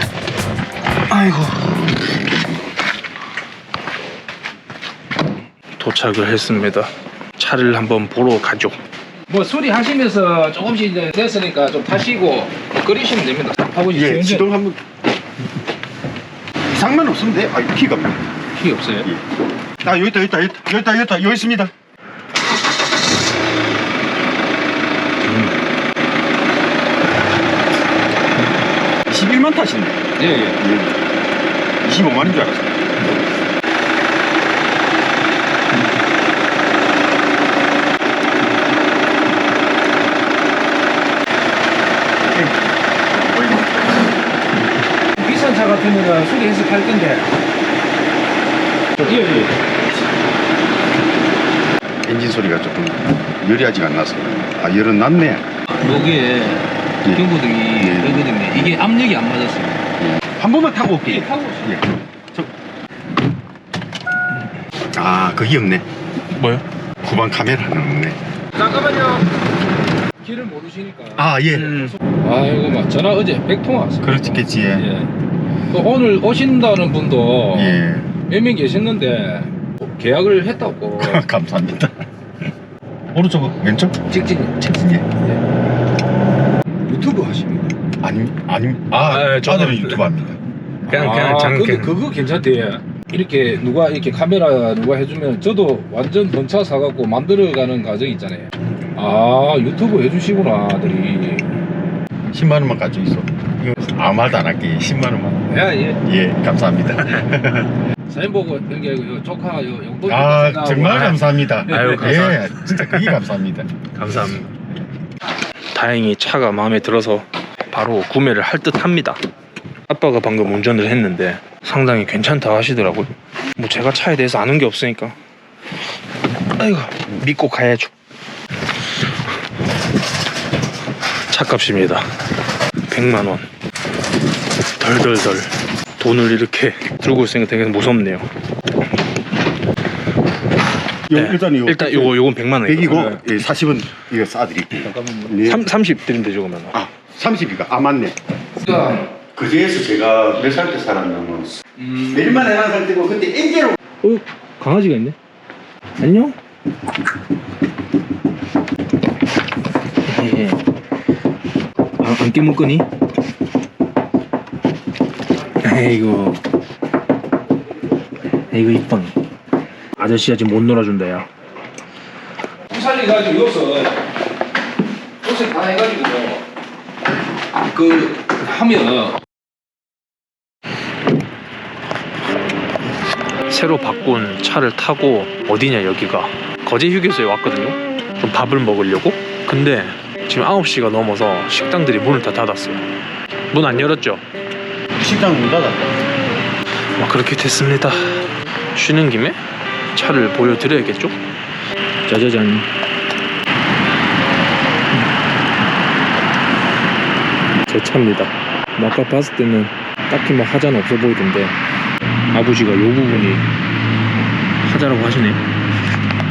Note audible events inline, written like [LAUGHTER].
아이고. 도착을 했습니다. 차를 한번 보러 가죠. 뭐 수리 하시면서 조금씩 이제 됐으니까 좀 타시고 끓이시면 됩니다. 하고 예, 이제 시동 한번. 이상만 없으면 돼. 아, 키가 없네. 피 없어요. 아, 여기 있다, 여기 있다, 여기 있다, 여기 있다, 여기 있다, 여기 있습니다. 10만 타시네. 예, 예. 25만인 줄 알았어. 비싼 차 같으면 수리해서 팔 건데. 예, 예. 엔진 소리가 조금 열이 아직 안 나서. 아, 열은 났네. 여기에 예. 경고등이 예. 뜨거든요. 이게 압력이 안 맞았어요. 한 번만 타고 올게. 예, 타고 오세요. 예. 저... 아, 그게 없네. 뭐요? 후방 카메라는 없네. 잠깐만요. 길을 모르시니까. 아, 예. 음. 아이고, 막 전화 어제 100통화 왔어요. 그렇겠지. 예. 예. 또 오늘 오신다는 분도 예. 몇 명 계셨는데 계약을 했다고. [LAUGHS] 감사합니다. [LAUGHS] 오른쪽, 왼쪽? 직진. 예. 유튜브 하십니까? 아니. 아, 아, 예, 저는- 아들은 유튜브 합니다. 그냥 그냥 아, 잠깐 근데 그거 괜찮대. 이렇게 누가 이렇게 카메라 누가 해주면 저도 완전 번차 사갖고 만들어가는 과정 있잖아요. 아 유튜브 해주시구나 아들이. 10만 원만 가지고 있어. 이거 아무 말도 안 할게. 10만 원만. 야 예. 예, 감사합니다. 사진 보고 여기 요 조카 요 용돈 아, 생각하고. 정말 감사합니다. [LAUGHS] 아유, 감사합니다. 예, 진짜 그게 감사합니다. [LAUGHS] 감사합니다. 다행히 차가 마음에 들어서 바로 구매를 할 듯 합니다. 아빠가 방금 운전을 했는데 상당히 괜찮다 하시더라고요. 뭐 제가 차에 대해서 아는 게 없으니까 아이고 믿고 가야죠. 차값입니다. 100만 원. 덜덜덜. 돈을 이렇게 들고 있으니까 되게 무섭네요. 요, 네. 일단 요 일단 요거 요건 100만 원. 100이고 예, 40은 이거 싸드릴게요. 잠깐만요. 네. 3, 30 드리면 되죠 그러면. 아, 30이가 아 맞네. 야, 그제에서 제가 몇 살 때 살았냐면 음, 내일만 해난 상태고 그때 엔제로 어? 강아지가 있네? 안녕? 예. 아, 안 깨물 거니? 아이고 아이고 이뻐 아저씨 아직 못 놀아준다 야 부살리 가지고 여기서 요새 다 해가지고 그 하면 새로 바꾼 차를 타고 어디냐 여기가 거제 휴게소에 왔거든요 좀 밥을 먹으려고 근데 지금 9시가 넘어서 식당들이 문을 다 닫았어요 문 안 열었죠? 식당 문 닫았다. 뭐 그렇게 됐습니다. 쉬는 김에 차를 보여드려야겠죠? 짜자잔. 제 차입니다. 뭐 아까 봤을 때는 딱히 뭐 하자는 없어 보이던데 아버지가 요 부분이 하자라고 하시네.